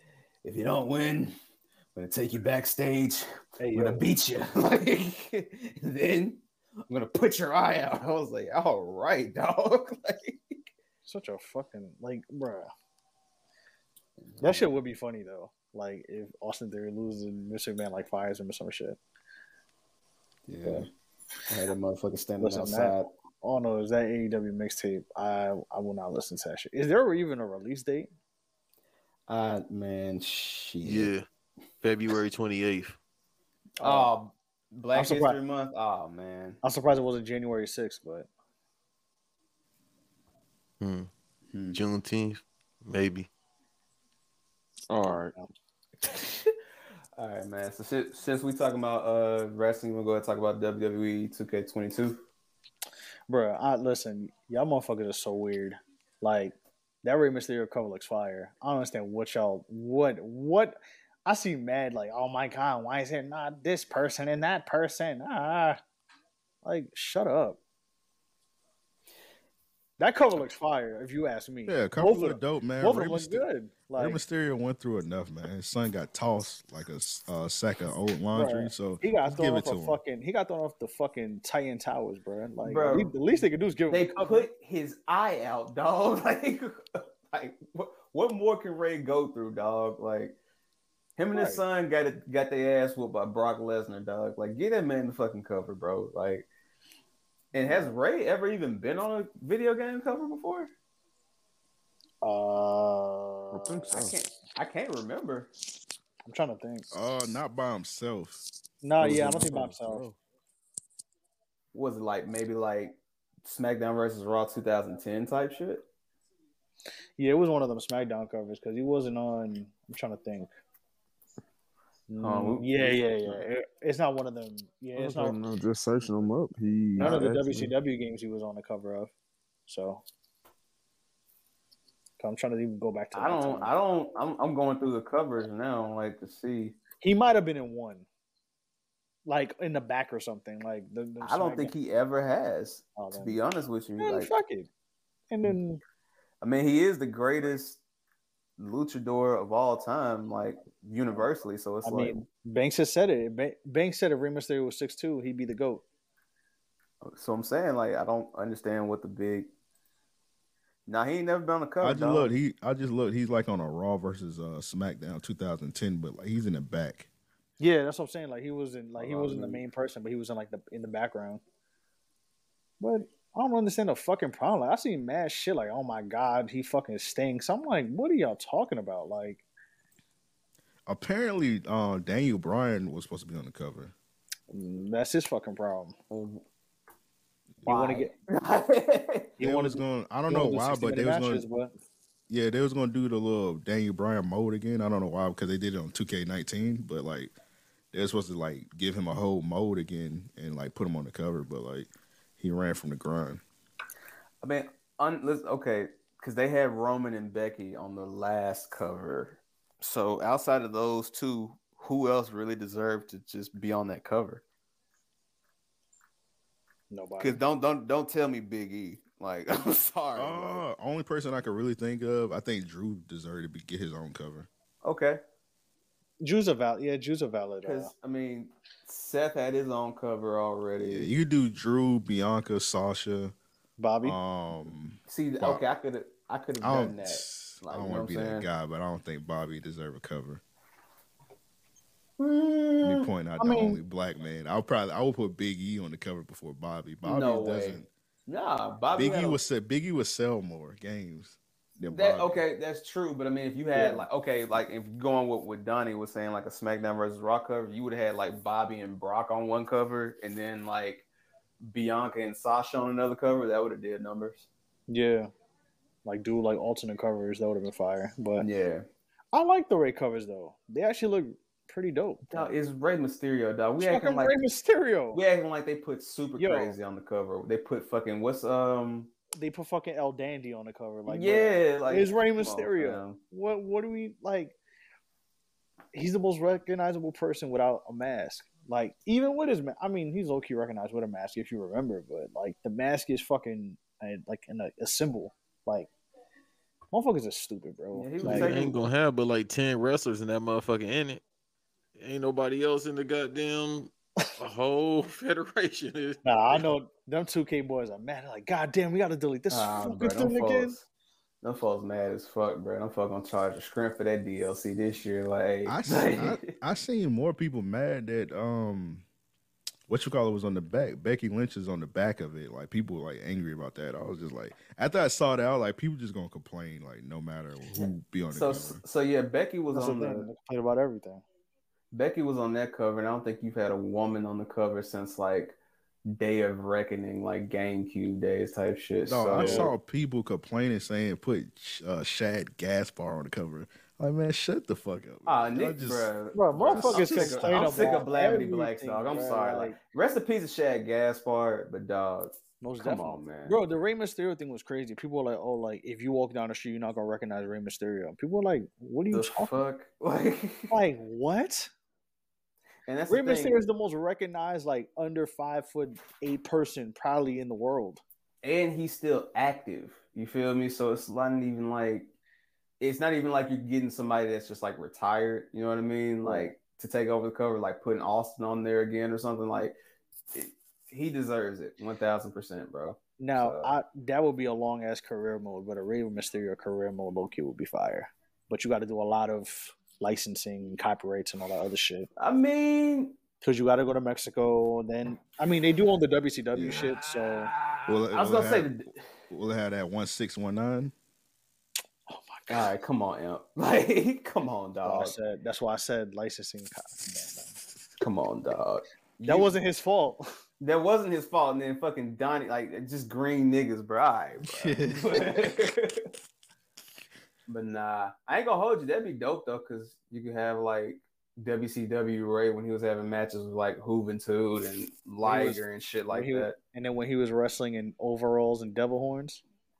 if you don't win, I'm gonna take you backstage. Hey, I'm gonna yo. beat you. like then I'm gonna put your eye out. I was like, all right, dog. like, Such a fucking like, bruh. That shit would be funny though. Like if Austin Theory loses, and Mr. McMahon like fires him or some shit. yeah. I had that motherfucker standing Listen, that- outside. All I know is that AEW mixtape. I I will not listen to that shit. Is there even a release date? Ah man, shit. Yeah, February twenty eighth. Oh, I'm Black surprised- History Month. Oh man. I'm surprised it wasn't January 6th, but Hmm. Hmm. Juneteenth, maybe. All right. All right, man. So since, since we talking about uh wrestling, we'll go ahead and talk about E WWE 2K22. bruh, I listen. Y'all motherfuckers are so weird. Like that Rey Mysterio cover looks fire. I don't understand what y'all what what. I see mad like, oh my god, why is it not this person and that person? Ah, like shut up. That cover looks fire. If you ask me, Yeah, Both of couple them- of dope, man. both of Rey them look Myster- good. Rey Like Mysterio went through enough, man. His son got tossed like a s- uh, sack of old laundry, Bruh, so He got just give thrown it off to a him. fucking. He got thrown off the fucking Titan Towers, bro. Like Bro. at least- the least they could do is give They him a cover. put his eye out, dog. Like, like what, what more can Ray go through, dog? Like, him and his son got it, got their ass whooped by Brock Lesnar, dog. Like, get that man the fucking cover, bro. Like, and has Ray ever even been on a video game cover before? Uh, I think so. I can't. I can't remember. I'm trying to think. Uh, not by himself. No, Oh, yeah, I don't think by himself. Was it like maybe like SmackDown versus Raw 2010 type shit? Yeah, it was one of them SmackDown covers because he wasn't on. I'm trying to think. Oh, Mm, yeah, yeah, yeah. It- it's not one of them. Yeah, it's not I'm just searching him up. He none of the actually- WCW games he was on the cover of. So, I'm trying to even go back to. I that don't. time. I don't. I'm, I'm going through the covers now, like to see. He might have been in one, like in the back or something. Like the, the I don't SmackDown- think he ever has. Oh, To then- be honest with you, Man, like fuck it. And then I mean, he is the greatest luchador of all time, like universally. So it's I like mean, Banks has said it. Ba- Banks said if Rey Mysterio was six two, he'd be the goat. so I'm saying like I don't understand what the big. Now he ain't never been on the cover. I just dog. looked. He, I just looked. He's like on a Raw versus uh, SmackDown 2010, but like he's in the back. Yeah, that's what I'm saying. Like he wasn't like he Oh, wasn't the man. main person, but he was in like the in the background. But I don't understand the fucking problem. Like, I see mad shit like, oh my god, he fucking stinks. I'm like, what are y'all talking about? Like, Apparently, uh, Daniel Bryan was supposed to be on the cover. that's his fucking problem. He Um, Why? want to get he They want was to. going. I don't know why, but they was going. to But Yeah, they was going to do the little Daniel Bryan mode again. I don't know why because they did it on 2K19, but like they're supposed to like give him a whole mode again and like put him on the cover, but like he ran from the grind. I mean, un- listen, okay, because they had Roman and Becky on the last cover. So outside of those two, who else really deserved to just be on that cover? nobody. Because don't don't don't tell me Big E. Like I'm sorry. like- Uh, only person I could really think of, I think Drew deserved to be, get his own cover. okay, Jews are valid. Yeah, Jews are valid. uh, because I mean, Seth had his own cover already. Yeah, you could do Drew, Bianca, Sasha. Bobby. Um, See, Wow. okay, I could have I could have I done don't, that. Like, I you don't know want what to be I'm saying? that guy, but I don't think Bobby deserve a cover. Let Mm, me point out I the mean- only black man. I'll probably I would put Big E on the cover before Bobby. Bobby No way. doesn't. Nah, Bobby. Big E had a- would say Big E would sell more games than That Bobby. okay, that's true. But I mean, if you had Yeah. like okay, like if going with what Donnie was saying, like a SmackDown versus Raw cover, you would have had like Bobby and Brock on one cover, and then like Bianca and Sasha on another cover. That would have did numbers. Yeah. Like do like alternate covers, that would have been fire. But Yeah. I like the Ray covers though. They actually look pretty dope. Now it's Rey Mysterio, dog. We It's acting fucking like Rey Mysterio. we acting like they put super Yo. crazy on the cover. They put fucking what's um They put fucking El Dandy on the cover. Like bruh, yeah like it's Rey come on, Mysterio. fam. what what do we like? He's the most recognizable person without a mask. Like even with his, ma- I mean, he's low key recognized with a mask if you remember, but like the mask is fucking uh, like an, a symbol. Like motherfuckers are stupid, bro. Yeah, he was Like, They ain't gonna have but like ten wrestlers in that motherfucker in it. Ain't nobody else in the goddamn whole federation. nah, I know them two K boys are mad. They're Like, goddamn, we gotta delete this Nah, fucking bro, them thing again. folks- Them folks mad as fuck, bro. Them folks gonna charge a scrimp for that DLC this year. Like, I, see, I I seen more people mad that um, what you call it was on the back. Becky Lynch is on the back of it. Like people were, like angry about that. I was just like, after I saw that, I was like, people just gonna complain like no matter who be on the so, cover. so yeah, Becky was That's the on the, thing. They complain about everything. Becky was on that cover, and I don't think you've had a woman on the cover since like Day of Reckoning, like GameCube days type shit. No, so, I saw people complaining saying put uh, Shad Gaspar on the cover. Like man, shut the fuck up. Ah, I Nick, just- bro. Bro, motherfuckers I'm sick of- complain I'm sick about of Blabbity Blacks, everything, dog. I'm bro, sorry. like- Like, rest in peace of Shad Gaspar, but dog, Most come definitely. on, man. Bro, the Rey Mysterio thing was crazy. People were like, "Oh, like if you walk down the street, you're not gonna recognize Rey Mysterio." People were like, "What are you the talking? fuck? Like, Like what?" and that's Rey the thing. Mysterio is the most recognized, like under five foot eight person probably in the world. and he's still active. You feel me? So it's not even like it's not even like you're getting somebody that's just like retired. You know what I mean? Like to take over the cover, like putting Austin on there again or something. Like it, he deserves it, one thousand percent, bro. Now, So- I, that would be a long ass career mode, but a Rey Mysterio career mode, Loki would be fire. But you got to do a lot of licensing, copyrights, and all that other shit. I mean, Because you got to go to Mexico. And then, I mean, they do own the WCW Yeah. shit, so. Well, I was well, gonna say, that- the- We'll have that one six one nine. Oh my god! all right, come on, Imp. Like, come on, That's why I dog. said- that's why I said licensing. co- Come on, man. Come on, dog. That You- wasn't his fault. that wasn't his fault. And then fucking Donnie, like just green niggas, bro. All right, bro. but nah, I ain't gonna hold you. That'd be dope though, because you could have like WCW Ray when he was having matches with like Juventud and Liger and shit like he was- that. And then when he was wrestling in overalls and devil horns,